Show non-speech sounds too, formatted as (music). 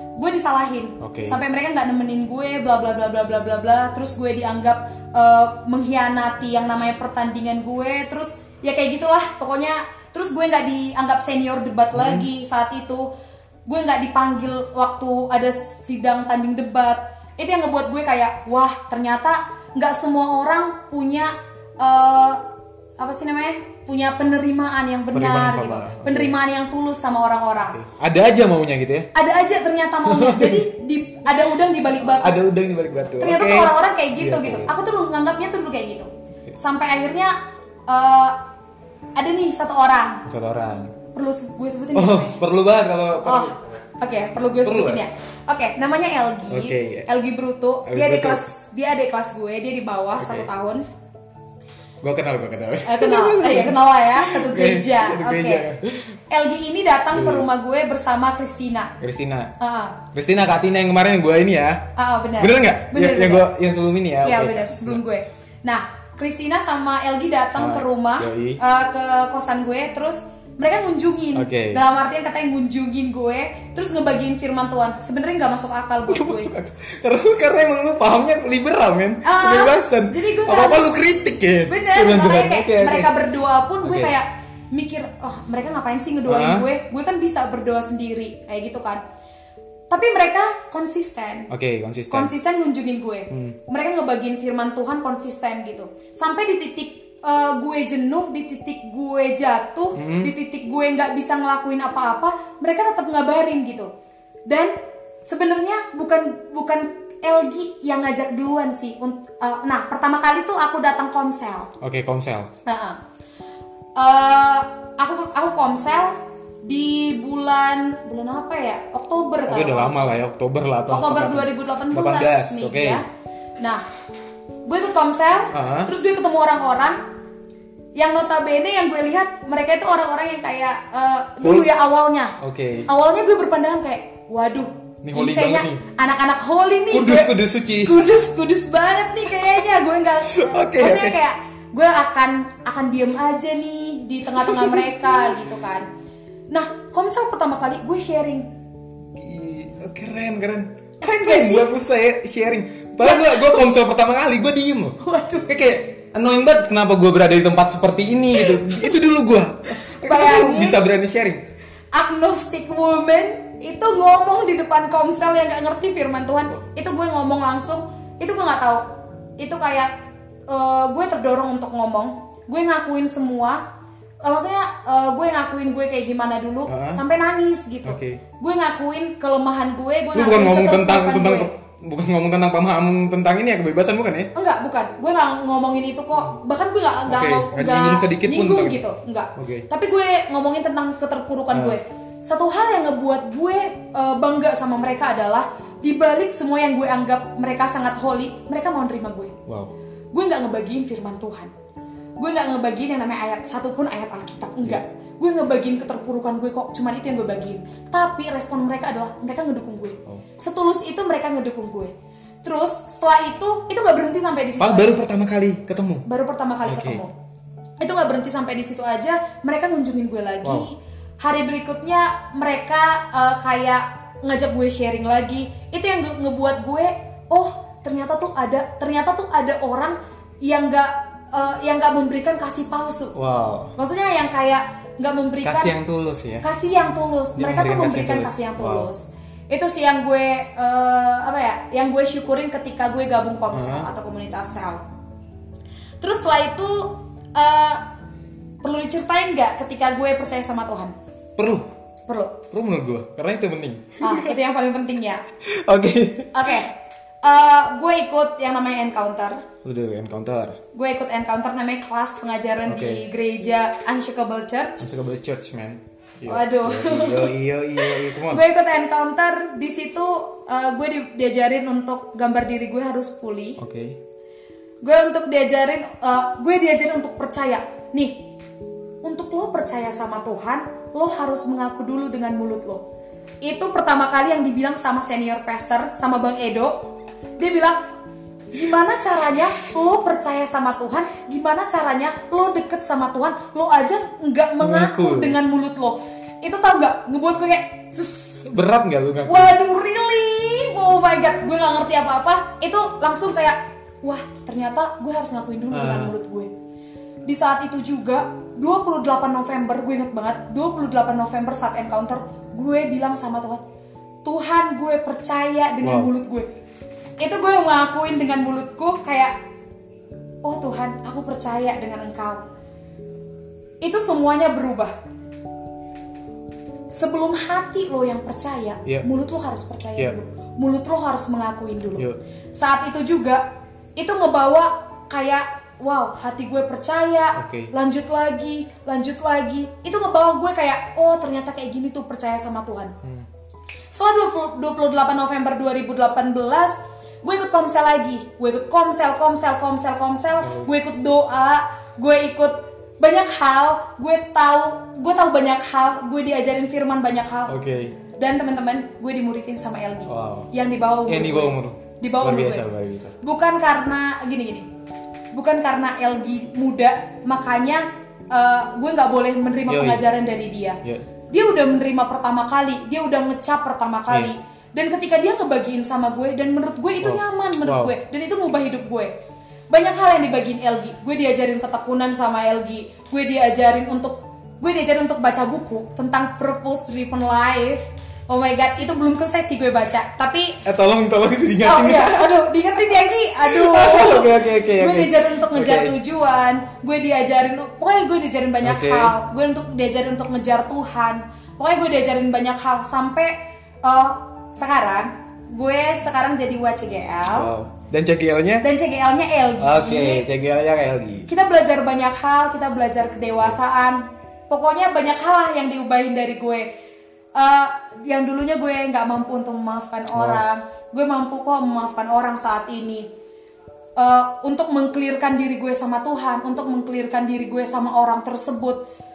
gue disalahin. Oke. Sampai mereka nggak nemenin gue, bla bla bla bla bla bla bla. Terus gue dianggap eh, mengkhianati yang namanya pertandingan gue. Terus ya kayak gitulah, pokoknya. Terus gue nggak dianggap senior debat Hmm. lagi saat itu. Gue nggak dipanggil waktu ada sidang tanding debat. Itu yang ngebuat gue kayak wah ternyata nggak semua orang punya eh, apa sih namanya punya penerimaan yang benar Penerimaan sama- gitu. penerimaan yang tulus sama orang-orang Ada aja maunya gitu ya. ada aja ternyata (laughs) maunya jadi di, ada udang di balik batu Ada udang di balik batu. ternyata Oke. tuh orang-orang kayak gitu Iya, gitu iya. aku tuh dulu nganggapnya tuh dulu kayak gitu sampai akhirnya eh, ada nih satu orang Satu orang. perlu se- gue sebutin iya. ya Oh, namanya? perlu banget kalau oh kalau- oke perlu gue Perlu sebutin ya? ya oke namanya Elgi Oke, iya. Elgi Bruto Elgi dia ada Bruto. kelas dia ada kelas gue dia di bawah Oke. satu tahun gua kenal gua kenal. Eh, kenal, eh, ya kenal lah ya satu Oke, gereja. satu Oke. gereja. Iya. LG ini datang ke rumah gue bersama Christina. Kristina. Ah, Kristina Katina yang kemarin gua ini ya. ah, ah, benar. Bener nggak? Bener, Yang, yang bener. gua yang sebelum ini ya. Iya oke. benar sebelum gue. Nah, Christina sama Elgi Sama, datang ke rumah Ah, yoi. eh, ke kosan gue terus mereka ngunjungin. Oke. Dalam artian katanya ngunjungin gue terus ngebagiin firman Tuhan. Sebenarnya nggak masuk akal buat gue. karena karena emang lu pahamnya liberal men, Ah, kebebasan. jadi gua apa apa ngerasa- lu kritik ya. Bener, Firman makanya Tuhan. kayak Oke, oke. mereka berdua pun gue Oke. kayak mikir, oh mereka ngapain sih ngedoain Ah. gue? Gue kan bisa berdoa sendiri, kayak gitu kan. Tapi mereka konsisten, Oke, konsisten. konsisten ngunjungin gue. Hmm. Mereka ngebagiin firman Tuhan konsisten gitu. Sampai di titik eh, gue jenuh, di titik gue jatuh, Hmm. di titik gue nggak bisa ngelakuin apa-apa, mereka tetap ngabarin gitu. Dan sebenarnya bukan bukan LG yang ngajak duluan sih. Unt- eh, nah, pertama kali tuh aku datang Komsel. Oke, Komsel. Heeh. Eh, aku aku komsel di bulan bulan apa ya? Oktober Oke, udah lama lah ya Oktober lah atau Oktober apa. 2018 nih 18, Oke. ya. Nah, gue ikut komsel, Ah. terus gue ketemu orang-orang yang notabene yang gue lihat mereka itu orang-orang yang kayak eh, dulu ya awalnya. Oke. Awalnya gue berpandangan kayak waduh Ini holy ini kayaknya banget nih. anak-anak holy nih Kudus gue- kudus suci. kudus kudus banget nih kayaknya gue nggak (laughs) Oke, maksudnya oke. kayak gue akan akan diem aja nih di tengah-tengah mereka gitu kan nah komsel pertama kali gue sharing Ih, Keren keren. Keren gak sih? Bagus saya sharing. Padahal gue gue komsel pertama kali gue diem loh. Waduh. Kayak, kayak annoying banget kenapa gue berada di tempat seperti ini gitu. Itu dulu gue. Bayangin. bisa berani sharing. agnostic woman itu ngomong di depan komsel yang nggak ngerti firman Tuhan itu gue ngomong langsung itu gue nggak tahu itu kayak eh, gue terdorong untuk ngomong gue ngakuin semua Eh, maksudnya eh, gue ngakuin gue kayak gimana dulu Heeh. sampai nangis gitu Oke. gue ngakuin kelemahan gue Lu gue bukan ngakuin ngomong tentang keterpurukan tentang gue. bukan ngomong tentang pemahaman tentang ini ya kebebasan bukan ya? Enggak, bukan. Gue nggak ngomongin itu kok. Bahkan gue nggak nggak Oke, ngom- nggak nggak nyinggung sedikit pun nyinggung tentang- gitu, enggak. Oke. Tapi gue ngomongin tentang keterpurukan Ah. gue. Satu hal yang ngebuat gue eh, bangga sama mereka adalah dibalik semua yang gue anggap mereka sangat holy, mereka mau nerima gue. Wow. Gue nggak ngebagiin firman Tuhan. Gue nggak ngebagiin yang namanya ayat satu pun ayat Alkitab, Iya. enggak. Gue ngebagiin keterpurukan gue kok, cuman itu yang gue bagiin. Tapi respon mereka adalah mereka ngedukung gue. Oh. Setulus itu mereka ngedukung gue. Terus setelah itu itu nggak berhenti sampai di situ. Padahal aja baru pertama kali ketemu. baru pertama kali Oke. ketemu itu nggak berhenti sampai di situ aja mereka ngunjungin gue lagi Wow. hari berikutnya mereka eh, kayak ngajak gue sharing lagi itu yang nge- ngebuat gue oh ternyata tuh ada ternyata tuh ada orang yang nggak eh, yang nggak memberikan kasih palsu Wow. maksudnya yang kayak nggak memberikan Kasih yang tulus ya. kasih yang tulus Dia mereka tuh memberikan memberikan kasih yang tulus tulus. itu sih yang gue eh, apa ya yang gue syukurin ketika gue gabung komsel Hmm. atau komunitas sel terus setelah itu eh, perlu diceritain nggak ketika gue percaya sama Tuhan Perlu. perlu Perlu menurut gue karena itu penting. nah itu yang paling penting ya (laughs) Oke. oke eh, gue ikut yang namanya encounter Udah encounter. gue ikut encounter namanya kelas pengajaran di Oke. gereja Unshakable Church Masuk ke church man. Yo, Waduh. Yo yo yo yo. Come on. gue ikut encounter di situ eh, gue di- diajarin untuk gambar diri gue harus pulih Oke. gue untuk diajarin eh, gue diajarin untuk percaya nih untuk lo percaya sama Tuhan lo harus mengaku dulu dengan mulut lo itu pertama kali yang dibilang sama senior pastor sama bang Edo dia bilang gimana caranya lo percaya sama Tuhan gimana caranya lo deket sama Tuhan lo aja nggak mengaku Mengaku. dengan mulut lo itu tau nggak ngebuat gue kayak "Zzz, Berat nggak lu ngaku? Waduh, really? Oh my god, gue nggak ngerti apa-apa. Itu langsung kayak, wah ternyata gue harus ngakuin dulu dengan Ah. mulut gue. Di saat itu juga, 28 November, gue inget banget, 28 November saat encounter, gue bilang sama Tuhan, Tuhan gue percaya dengan Wow. mulut gue. Itu gue ngakuin dengan mulutku kayak, oh Tuhan, aku percaya dengan Engkau. Itu semuanya berubah sebelum hati lo yang percaya, Iya. mulut lo harus percaya Iya. dulu. Mulut lo harus mengakuin dulu. Iya. Saat itu juga itu ngebawa kayak wow, hati gue percaya. Oke. Lanjut lagi, lanjut lagi. Itu ngebawa gue kayak oh, ternyata kayak gini tuh percaya sama Tuhan. Setelah 20 28 November 2018, gue ikut komsel lagi. Gue ikut komsel, komsel, komsel, komsel. Hmm. Gue ikut doa, gue ikut banyak hal. Gue tahu, gue tahu banyak hal. Gue diajarin firman banyak hal. Oke. Dan teman-teman, gue dimuridin sama Oh. LD Wow. yang di bawah umur. Yang di gue. bawah Eh, umur. Di bawah Luar umur biasa, gue. luar biasa. Bukan karena gini-gini. Bukan karena LD muda, makanya eh, gue nggak boleh menerima Yoi. pengajaran dari dia. Yoi. Dia udah menerima pertama kali, dia udah ngecap pertama kali. Dan ketika dia ngebagiin sama gue dan menurut gue itu Wow. nyaman menurut Wow. gue dan itu ngubah hidup gue. Banyak hal yang dibagiin LG. Gue diajarin ketekunan sama LG. Gue diajarin untuk gue diajarin untuk baca buku tentang purpose driven life. Oh my god, itu belum selesai sih gue baca. Tapi Eh tolong tolong itu Oh diingatin. iya, aduh, diingetin ya Ki. Aduh. ya. (laughs) Oke, oke, oke, Gue oke. diajarin untuk ngejar Oke. tujuan, gue diajarin pokoknya gue diajarin banyak Oke. hal. Gue untuk diajarin untuk ngejar Tuhan. Pokoknya gue diajarin banyak hal sampai eh, sekarang gue sekarang jadi WCGL Wow. Dan CGL-nya? dan CGL-nya LG. Oh. Oke, Iya. CGL-nya kayak lagi. Kita belajar banyak hal, kita belajar kedewasaan. Pokoknya banyak hal lah yang diubahin dari gue. Eh, yang dulunya gue nggak mampu untuk memaafkan orang, gue mampu kok memaafkan orang saat ini. Eh, untuk mengklirkan diri gue sama Tuhan, untuk mengklirkan diri gue sama orang tersebut,